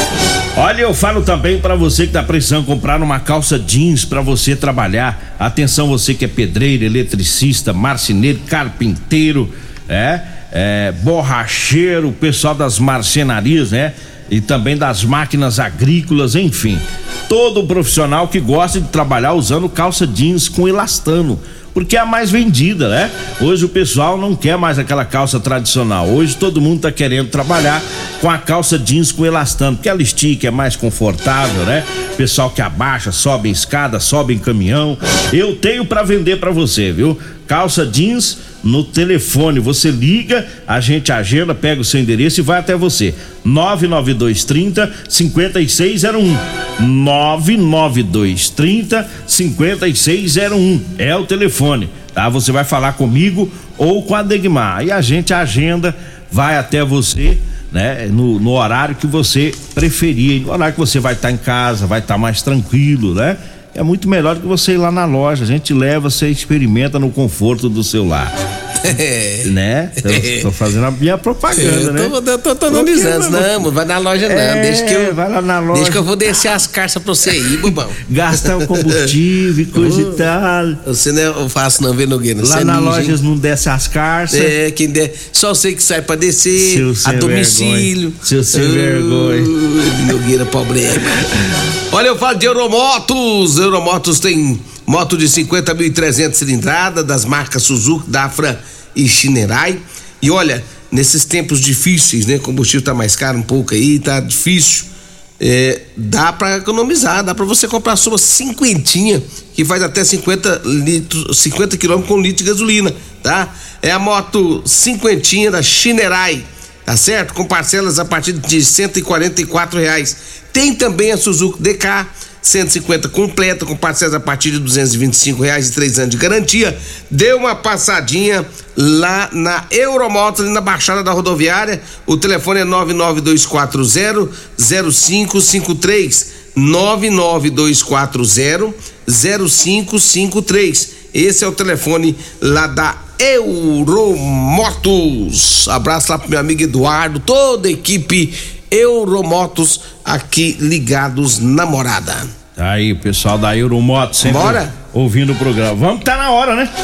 Olha, eu falo também para você que tá precisando comprar uma calça jeans para você trabalhar. Atenção, você que é pedreiro, eletricista, marceneiro, carpinteiro, é, é borracheiro, pessoal das marcenarias, né? E também das máquinas agrícolas, enfim. Todo profissional que gosta de trabalhar usando calça jeans com elastano porque é a mais vendida, né? Hoje o pessoal não quer mais aquela calça tradicional. Hoje todo mundo tá querendo trabalhar com a calça jeans com elastano, porque ela estica, é mais confortável, né? Pessoal que abaixa, sobe em escada, sobe em caminhão. Eu tenho para vender para você, viu? Calça jeans no telefone. Você liga, a gente agenda, pega o seu endereço e vai até você. 99230 5601. 99230 5601 é o telefone, tá? Você vai falar comigo ou com a Degmar. E a gente agenda, vai até você, né? No, no horário que você preferir, no horário que você vai estar tá em casa, vai estar tá mais tranquilo, né? É muito melhor do que você ir lá na loja. A gente leva, você experimenta no conforto do seu lar. né? Eu tô fazendo a minha propaganda, É, né? tô, tô, tô, tô analisando. Não, não vai na loja não. É, deixa que eu. vai lá na loja. Deixa que eu vou descer as carças pra você ir, bobão. Gastar o combustível e coisa e tal. Você não é fácil não, vê Nogueira. Lá é na loja hein? não descem as carças. É, quem der. Só sei que sai pra descer, Seu a domicílio. vergonha. Seu sem Ah, vergonha. Nogueira problema. Olha, eu falo de Euromotos. Euromotos tem moto de 50.300 cilindrada das marcas Suzuki, Dafra e Shinerai. E olha, nesses tempos difíceis, né? Combustível tá mais caro um pouco aí, tá difícil. É, dá pra economizar, dá pra você comprar sua cinquentinha, que faz até 50 litros, 50 quilômetros com litro de gasolina, tá? É a moto cinquentinha da Shinerai, tá certo? Com parcelas a partir de 144 reais. Tem também a Suzuki DK 150 completa com parcelas a partir de 225 reais e três anos de garantia. Dê uma passadinha lá na Euromoto, ali na Baixada da Rodoviária. O telefone é 99240 0553 99240 0553. Esse é o telefone lá da Euromotos. Abraço lá pro meu amigo Eduardo, toda a equipe Euromotos aqui ligados na morada. Tá aí, pessoal da Euromoto sempre Bora? ouvindo o programa. Vamos que tá na hora, né?